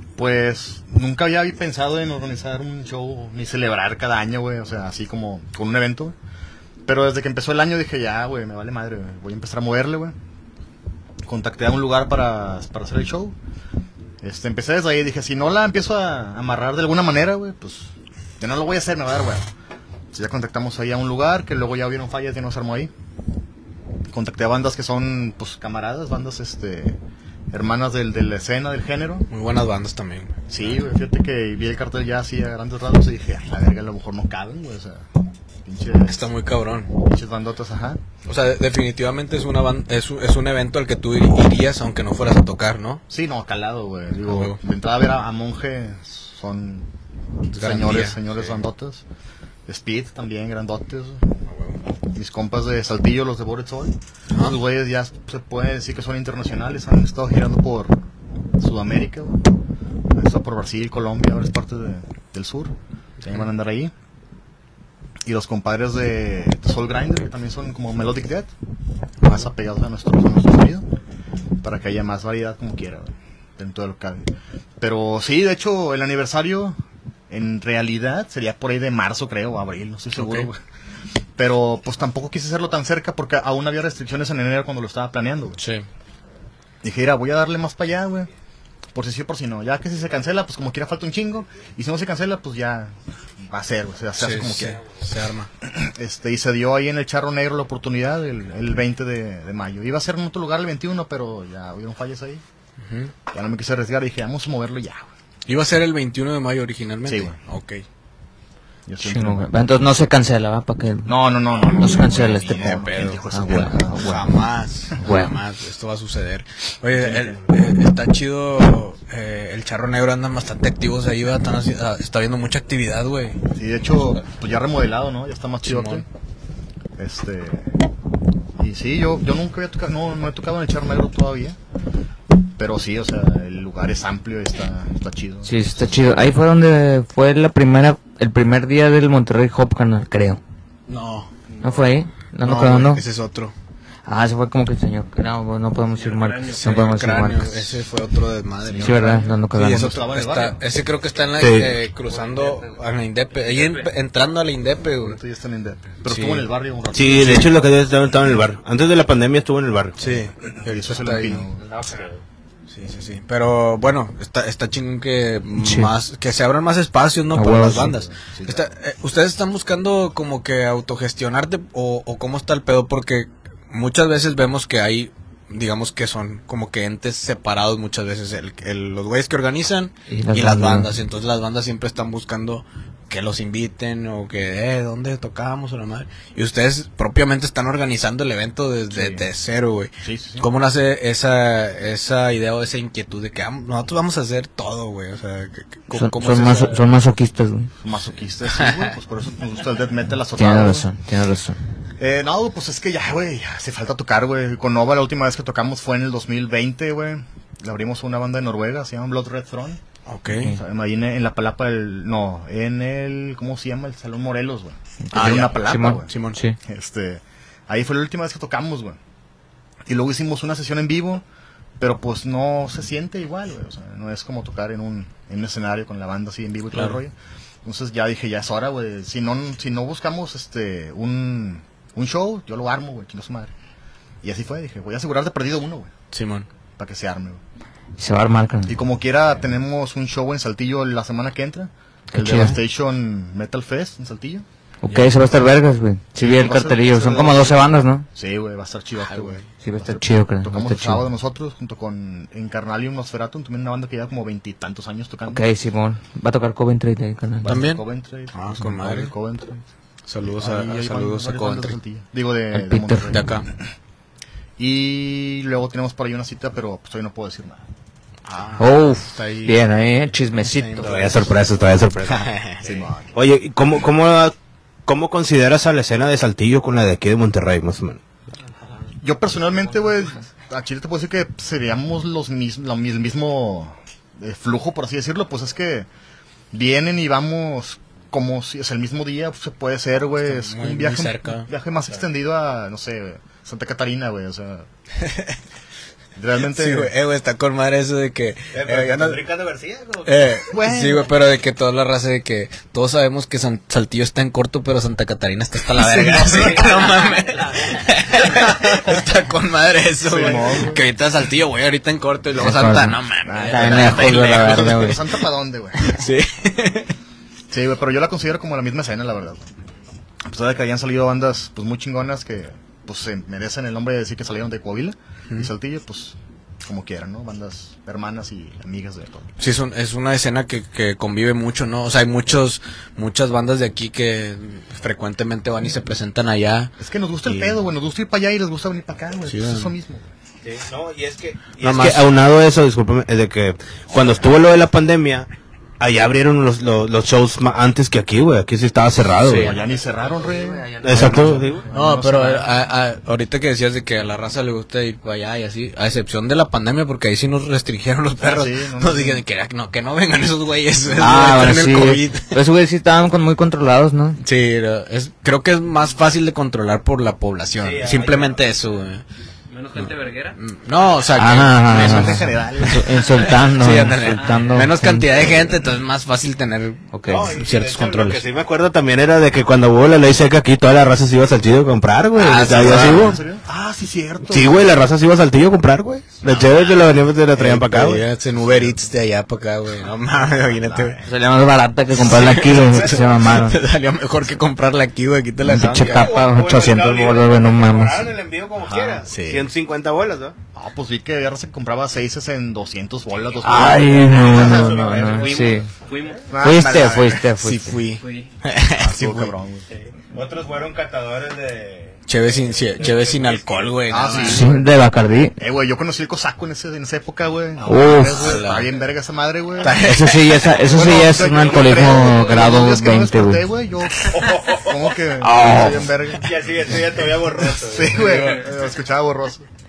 Pues nunca había pensado en organizar un show ni celebrar cada año, güey. O sea, así como con un evento, güey. Pero desde que empezó el año dije, ya, güey, me vale madre, güey. Voy a empezar a moverle, güey. Contacté a un lugar para, para hacer el show. Este, empecé desde ahí. Dije, si no la empiezo a amarrar de alguna manera, güey, pues ya no lo voy a hacer, me va a dar, güey. ya contactamos ahí a un lugar que luego ya vieron fallas y nos armó ahí. Contacté a bandas que son, pues, camaradas, bandas, este, hermanas del, de la escena, del género. Muy buenas bandas también. güey. Sí, güey, fíjate que vi el cartel ya así a grandes rasgos y dije, a la verga, a lo mejor no caben, güey, o sea, pinches, Está muy cabrón. pinches bandotas, ajá. O sea, de- definitivamente es, una ban- es, un- es un evento al que tú ir- irías aunque no fueras a tocar, ¿no? Sí, no, calado, güey, Ah, digo, huevo. de entrada a ver a, a Monje son Garantía, señores, señores sí. Ah, bandotas. Speed también, grandotes. Mis compas de Saltillo, los de Bored Soul. Los güeyes ya se puede decir que son internacionales, han estado girando por Sudamérica, güey. han estado por Brasil, Colombia, varias partes de- del sur. También van a andar ahí. Y los compadres de Soul Grinder, que también son como Melodic Death, más apegados a nuestro, a nuestro sonido, para que haya más variedad como quiera, güey, dentro de lo que cabe. Pero sí, de hecho, el aniversario en realidad sería por ahí de marzo, creo, o abril, no estoy seguro. güey. Pero pues tampoco quise hacerlo tan cerca porque aún había restricciones en enero cuando lo estaba planeando. güey. Sí. Dije, mira, voy a darle más para allá, güey. Por si sí o por si no. Ya que si se cancela, pues como quiera falta un chingo. Y si no se cancela, pues ya va a ser, güey. Se, se hace Sí, como sí, quiera. se arma. Este, y se dio ahí en el Charro Negro la oportunidad el, el 20 de, de mayo. Iba a ser en otro lugar el 21, pero ya hubieron fallas ahí. Ya no me quise arriesgar. Dije, vamos a moverlo ya, güey. Iba a ser el 21 de mayo originalmente. Sí, güey. Ok. Yo estoy Chingo, entrando. güey. Entonces no se cancela, ¿va? Para que No, no, no, no. no se cancela este Ni de pedo. pedo. Dijo eso, Ah, güey. bueno. Ah, güey. Jamás, Bueno. jamás, esto va a suceder. Oye, el- eh, está chido, eh, el charro negro andan bastante activos ahí, va, están haci- ah, está viendo mucha actividad, güey. Sí, de hecho, pues ya remodelado, ¿no? Ya está más chidote. Simón. Este. Y sí, yo, yo nunca había tocado, no, no he tocado en el Charro Negro todavía. Pero sí, o sea, el lugar es amplio y está, está chido. Sí, está chido. Ahí fue donde fue la primera, el primer día del Monterrey Hop Canal, creo. No, ¿No fue ahí? No, no, no, creo, güey, no. ese es otro. Ah, se fue como que el señor. No, güey, no podemos ir mal. No Señor podemos ir Cráneo, mal. ese fue otro desmadre. Sí, verdad, no, no Sí, cagamos. eso Estaba en el está- barrio. ese creo que está en la, Sí. eh, cruzando a la Indepe, ahí en- entrando a la Indepe, güey. Ahorita ya está en Endep. Pero Sí. estuvo en el barrio un rato. Sí, de hecho lo que yo estaba, estaba en el barrio. Antes de la pandemia estuvo en el barrio. Sí, y Y ahorita eso es el está ahí. Empino. Sí, sí, sí. Pero bueno, está, está chingón que Sí. más, que se abran más espacios, ¿no? A Para huevo, las sí. bandas. Sí, Está- eh, ¿Ustedes están buscando como que autogestionarte o, o cómo está el pedo? Porque muchas veces vemos que hay, digamos que son como que entes separados muchas veces. El, el- los güeyes que organizan y Y las, las bandas. bandas. Y entonces las bandas siempre están buscando que los inviten o que, eh, ¿dónde tocamos o la madre? Y ustedes propiamente están organizando el evento desde Sí. de cero, güey. Sí, sí, sí. ¿Cómo nace esa, esa idea o esa inquietud de que am- nosotros vamos a hacer todo, güey? O sea, que- que- ¿cómo, Son, cómo son es maso- esa- son masoquistas, güey. Masoquistas, sí, güey, Pues por eso nos gusta el death metal azotado. Tiene güey. razón, tiene razón. Eh, no, pues es que ya, güey, ya hace falta tocar, güey. Con Nova la última vez que tocamos fue en el 2020, güey. Le abrimos a una banda de Noruega, se llama Blood Red Throne. Ok. O sea, ahí en, en la palapa del. No, en el. ¿Cómo se llama? El Salón Morelos, güey. Ah, Ah, en ya. una palapa, Simón, güey. Simón. Sí. Este. Ahí fue la última vez que tocamos, güey. Y luego hicimos una sesión en vivo, pero pues no se siente igual, güey. O sea, no es como tocar en un, en un escenario con la banda así en vivo y todo el rollo. Entonces ya dije, ya es hora, güey. Si no, si no buscamos este un, un show, yo lo armo, güey, chingo su madre. Y así fue, dije, voy a asegurar de perdido uno, güey, Simón. para que se arme, güey. Se va a armar, carnal. Y como quiera, tenemos un show en Saltillo la semana que entra. Qué El chido. Devastation Metal Fest en Saltillo. Ok, se va a estar vergas, güey. Sí, vi el Va a ser- va cartelillo. a ser Son de- como 12 bandas, ¿no? Sí, güey, va a estar chido, güey. Sí, va a estar ser- chido, creo. Va a Tocamos estar el sábado chido. nosotros junto con Encarnalium Nosferatum, también una banda que lleva como veintitantos años tocando. Ok, Simón. Va a tocar Coventry ahí, carnal. Va a estar ¿También? Coventry. Ah, con madre. Coventry. Saludos Ahí a, hay saludos a varias bandas de Coventry. Saltillo. Digo, de, El de Peter. Monterrey. De acá. Y luego tenemos por ahí una cita, pero pues hoy no puedo decir nada. Oh, está ahí. bien ahí, el chismecito. Todavía sorpresa, todavía sorpresa. Sí, no, Oye, ¿y ¿cómo, cómo, cómo consideras a la escena de Saltillo con la de aquí de Monterrey, más o menos? Yo personalmente, güey, a Chile te puedo decir que seríamos los mismos, el mismo eh, flujo, por así decirlo. Pues es que vienen y vamos como si es el mismo día, pues, se puede ser, güey. Es muy- un viaje, muy cerca. viaje más extendido a, no sé, Santa Catarina, güey. O sea, realmente. Sí, güey, eh, güey, está con madre eso de que... eh, ya no- Ricardo García? eh, Bueno. Sí, güey, pero de que toda la raza de que todos sabemos que San- Saltillo está en corto, pero Santa Catarina está hasta la verga. Sí, no mames. está con madre eso, Sí, güey. no, güey. que ahorita Saltillo, güey, ahorita en corto y luego En Santa, corto. no mames. Está bien lejos, güey, la Pero verdad, güey. Santa para dónde, güey. Sí. Sí, güey, pero yo la considero como la misma escena, la verdad. A pesar de que hayan salido bandas pues muy chingonas que pues se merecen el nombre de decir que salieron de Coahuila y Saltillo, pues como quieran, ¿no? Bandas hermanas y amigas de todo. Sí, es, un- es una escena que, que convive mucho, ¿no? O sea, hay muchos, muchas bandas de aquí que frecuentemente van y se presentan allá. Es que nos gusta Sí. el pedo, güey, nos gusta ir para allá y les gusta venir para acá, güey. Sí, pues güey. eso mismo. güey. Eh, no, y es que... Nada más. aunado a eso, discúlpame, es de que cuando estuvo lo de la pandemia, allá abrieron los, los, los shows ma- antes que aquí, güey. Aquí sí estaba cerrado, Sí. güey. Allá ni cerraron, re. Exacto. sí, güey. No, pero a- a- ahorita que decías de que a la raza le gusta ir para allá y así, a excepción de la pandemia, porque ahí sí nos restringieron los perros. sí, no, nos no. dijeron que, no, que no vengan esos güeyes. Ah, bueno, traen el sí. COVID. Pero esos güeyes sí estaban con- muy controlados, ¿no? Sí, era- es, creo que es más fácil de controlar por la población. Simplemente eso, güey. Menos gente verguera. No, o sea, que Ajá, menos, ajá, En ajá. general, güey. Insu- Insultando, sí, ándale. insultando. menos Sí. cantidad de gente, entonces es más fácil tener Ok. No, y de ciertos hecho, controles. Lo que sí me acuerdo también era de que cuando hubo la ley seca aquí, toda la raza se iba a Saltillo a comprar, güey. Ah, O sea, sí, yo ¿verdad? sí, güey. ¿En serio? Ah, sí, cierto. Sí, güey, la raza se iba a Saltillo a comprar, güey. La chévere que la veníamos de la traían para acá, güey. Eh, En Uber Eats de allá para acá, güey. No mames, imagínate, güey. Salía más barata que comprarla aquí, güey. Se mamaron. Te salió mejor que comprarla aquí, güey. Quítale la Pinche capa, 800 bolas, güey, no mames. el envío como quiera. sí. 150 bolas, ¿no? Ah, pues vi que Garra se compraba seises en 200 bolas, dos Ay, bolas. no, no, no, no, sí. Fuimos. Fuiste, fuiste, Sí fuiste. fui. Ah, Sí, estuvo güey. cabrón, güey. Otros fueron catadores de... Cheve sin, sí, cheve sin alcohol, güey. Ah, no, sí. Sí, de Bacardí. Eh, güey, yo conocí el cosaco en, ese, en esa época, güey. No, Uf. mames, güey, Está bien verga esa madre, güey. Eso sí, ya es- eso sí Bueno, ya es yo- un yo alcoholismo creo, grado los días que no 20, güey. desperté, Yo, ¿cómo que? Ah. Soy bien verga. Y así, así ya te había borroso. Sí, güey. eh, Escuchaba borroso.